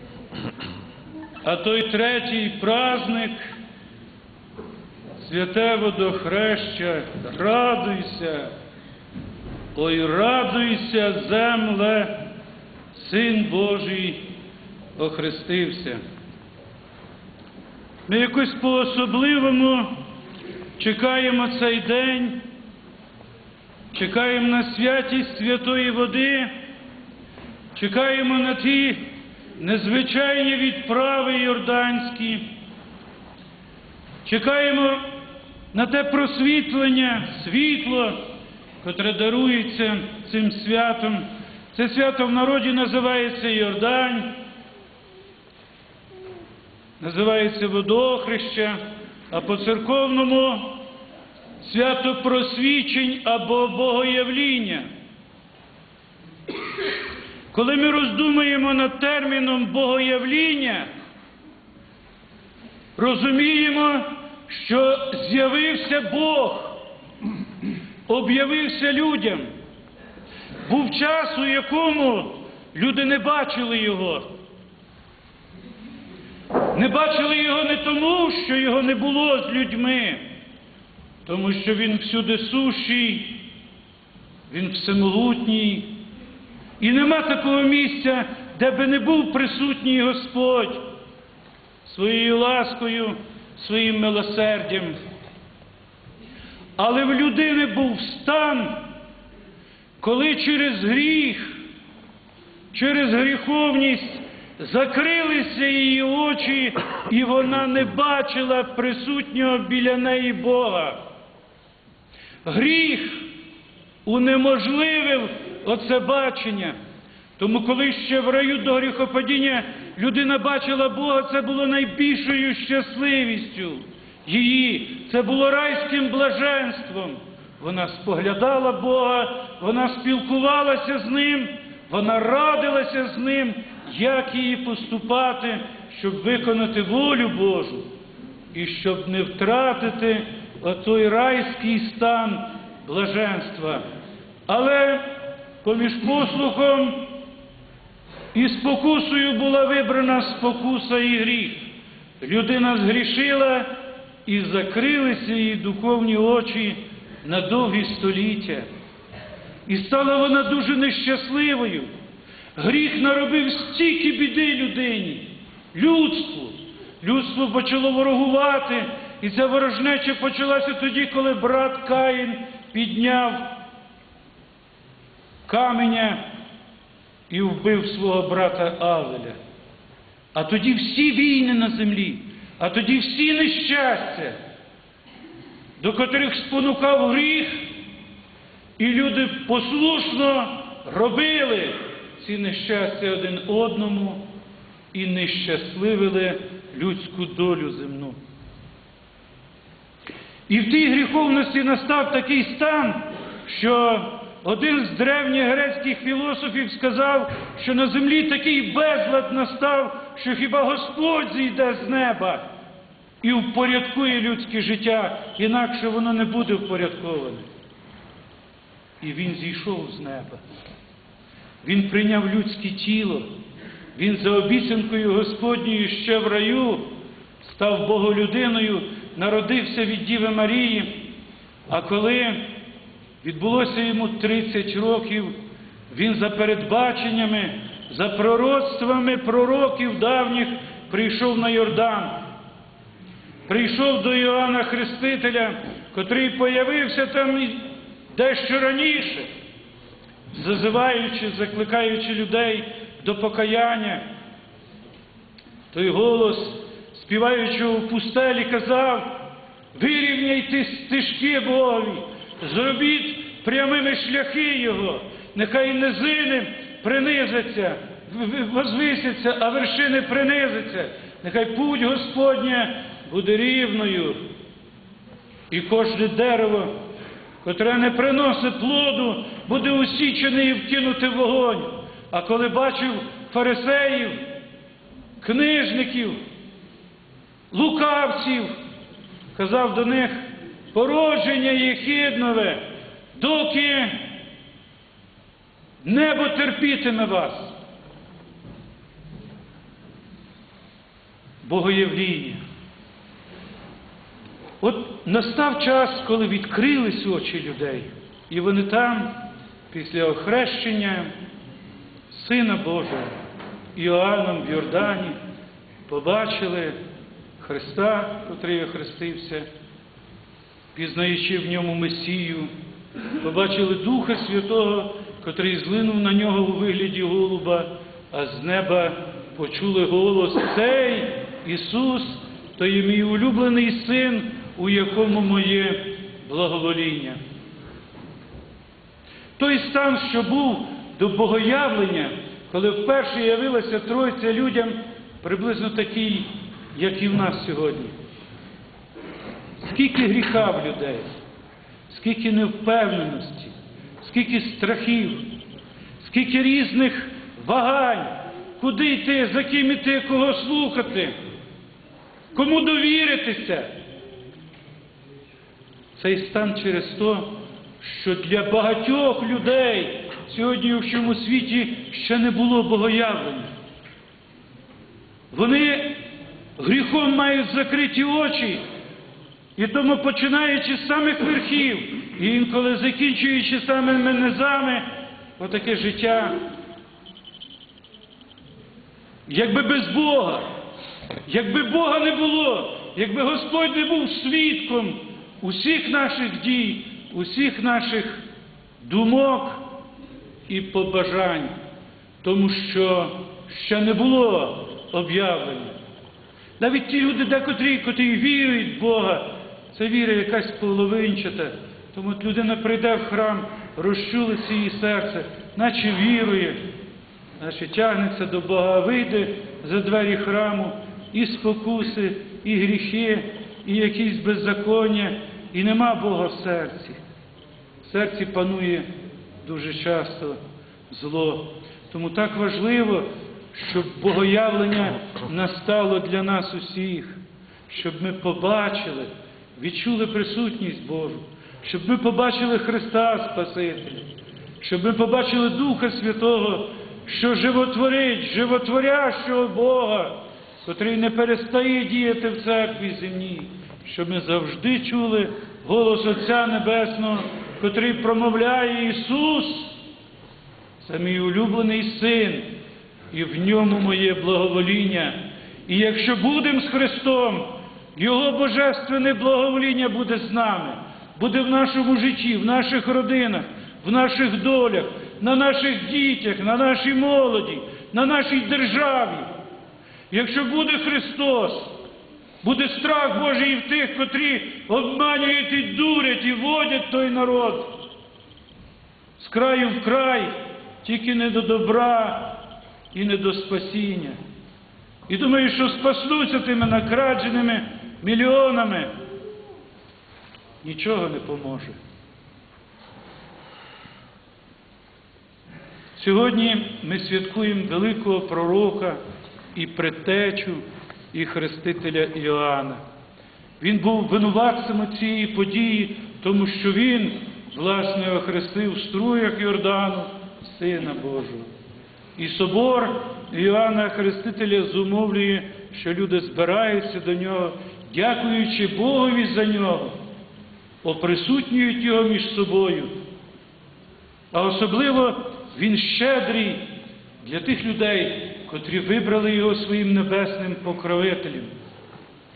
А той третій праздник, святе водохреща, радуйся, ой, радуйся, земле, Син Божий охрестився. Ми якось по-особливому чекаємо цей день, чекаємо на святість святої води, чекаємо на ті незвичайні відправи йорданські, чекаємо на те просвітлення, світло, котре дарується цим святом. Це свято в народі називається Йордань, називається водохреща, а по церковному свято просвічень або богоявління. Коли ми роздумуємо над терміном богоявління, розуміємо, що з'явився Бог, об'явився людям. Був час, у якому люди не бачили його. Не бачили його не тому, що його не було з людьми, тому що він всюди сущий, він всемогутній. І нема такого місця, де би не був присутній Господь своєю ласкою, своїм милосердям. Але в людини був стан, коли через гріх, через гріховність закрилися її очі, і вона не бачила присутнього біля неї Бога. Гріх унеможливив оце бачення. Тому коли ще в раю до гріхопадіння людина бачила Бога, це було найбільшою щасливістю її, це було райським блаженством. Вона споглядала Бога, вона спілкувалася з Ним, вона радилася з Ним, як їй поступати, щоб виконати волю Божу і щоб не втратити отой райський стан блаженства. Але поміж послухом і спокусою була вибрана спокуса і гріх. Людина згрішила і закрилися її духовні очі на довгі століття. І стала вона дуже нещасливою. Гріх наробив стільки біди людині, людству. Людство почало ворогувати, і ця ворожнеча почалася тоді, коли брат Каїн підняв каменя і вбив свого брата Авеля. А тоді всі війни на землі, а тоді всі нещастя, до котрих спонукав гріх, і люди послушно робили ці нещастя один одному і нещасливили людську долю земну. І в тій гріховності настав такий стан, що один з древніх грецьких філософів сказав, що на землі такий безлад настав, що хіба Господь зійде з неба і впорядкує людське життя, інакше воно не буде впорядковане. І він зійшов з неба. Він прийняв людське тіло, він за обіцянкою Господньою ще в раю став Боголюдиною, народився від Діви Марії, а коли відбулося йому 30 років, він за передбаченнями, за пророцтвами пророків давніх прийшов на Йордан. Прийшов до Іоанна Хрестителя, котрий появився там дещо раніше, зазиваючи, закликаючи людей до покаяння. Той голос, співаючи у пустелі, казав, вирівняйте стежки Богові, зробіть прямими шляхи Його, нехай низини принизяться, возвисяться, а вершини принизяться, нехай путь Господня буде рівною. І кожне дерево, котре не приносить плоду, буде усічене і вкинуте в вогонь. А коли бачив фарисеїв, книжників, лукавців, казав до них, породження єхиднове, доки небо терпітиме вас. Богоявління. От настав час, коли відкрились очі людей, і вони там, після охрещення Сина Божого, Іоанном в Йордані, побачили Христа, котрий охрестився, пізнаючи в ньому Месію, побачили Духа Святого, котрий злинув на нього у вигляді голуба, а з неба почули голос Цей Ісус, то є мій улюблений син, у якому моє благовоління. Той стан, що був до богоявлення, коли вперше явилася Тройця людям, приблизно такий, як і в нас сьогодні. Скільки гріха в людей, скільки невпевненості, скільки страхів, скільки різних вагань, куди йти, за ким іти, кого слухати, кому довіритися. Цей стан через те, що для багатьох людей сьогодні в всьому світі ще не було богоявлення. Вони гріхом мають закриті очі, і тому починаючи з самих верхів, і інколи закінчуючи самими низами, отаке життя, якби без Бога, якби Бога не було, якби Господь не був свідком усіх наших дій, усіх наших думок і побажань, тому що ще не було об'явлення. Навіть ті люди, декотрі, котрі вірують в Бога, це віра якась половинчата. Тому людина прийде в храм, розчулиться її серце, наче вірує, наче тягнеться до Бога, вийде за двері храму і спокуси, і гріхи, і якісь беззаконня, і нема Бога в серці. В серці панує дуже часто зло. Тому так важливо, щоб богоявлення настало для нас усіх, щоб ми побачили, відчули присутність Божу, щоб ми побачили Христа Спасителя, щоб ми побачили Духа Святого, що животворить, животворящого Бога, котрий не перестає діяти в церкві земній, щоб ми завжди чули голос Отця Небесного, котрий промовляє Ісус. Це мій улюблений син, і в ньому моє благовоління. І якщо будемо з Христом, Його божественне благовоління буде з нами, буде в нашому житті, в наших родинах, в наших долях, на наших дітях, на нашій молоді, на нашій державі. Якщо буде Христос, буде страх Божий і в тих, котрі обманюють і дурять, і водять той народ з краю в край, тільки не до добра і не до спасіння. І думаю, що спаснуться тими накрадженими мільйонами. Нічого не поможе. Сьогодні ми святкуємо великого пророка і предтечу, і хрестителя Іоанна. Він був винуватцем цієї події, тому що він, власне, охрестив в струях Йордану Сина Божого. І собор Іоанна Хрестителя зумовлює, що люди збираються до нього, дякуючи Богові за нього, оприсутнюють його між собою. А особливо він щедрий для тих людей, котрі вибрали його своїм небесним покровителем.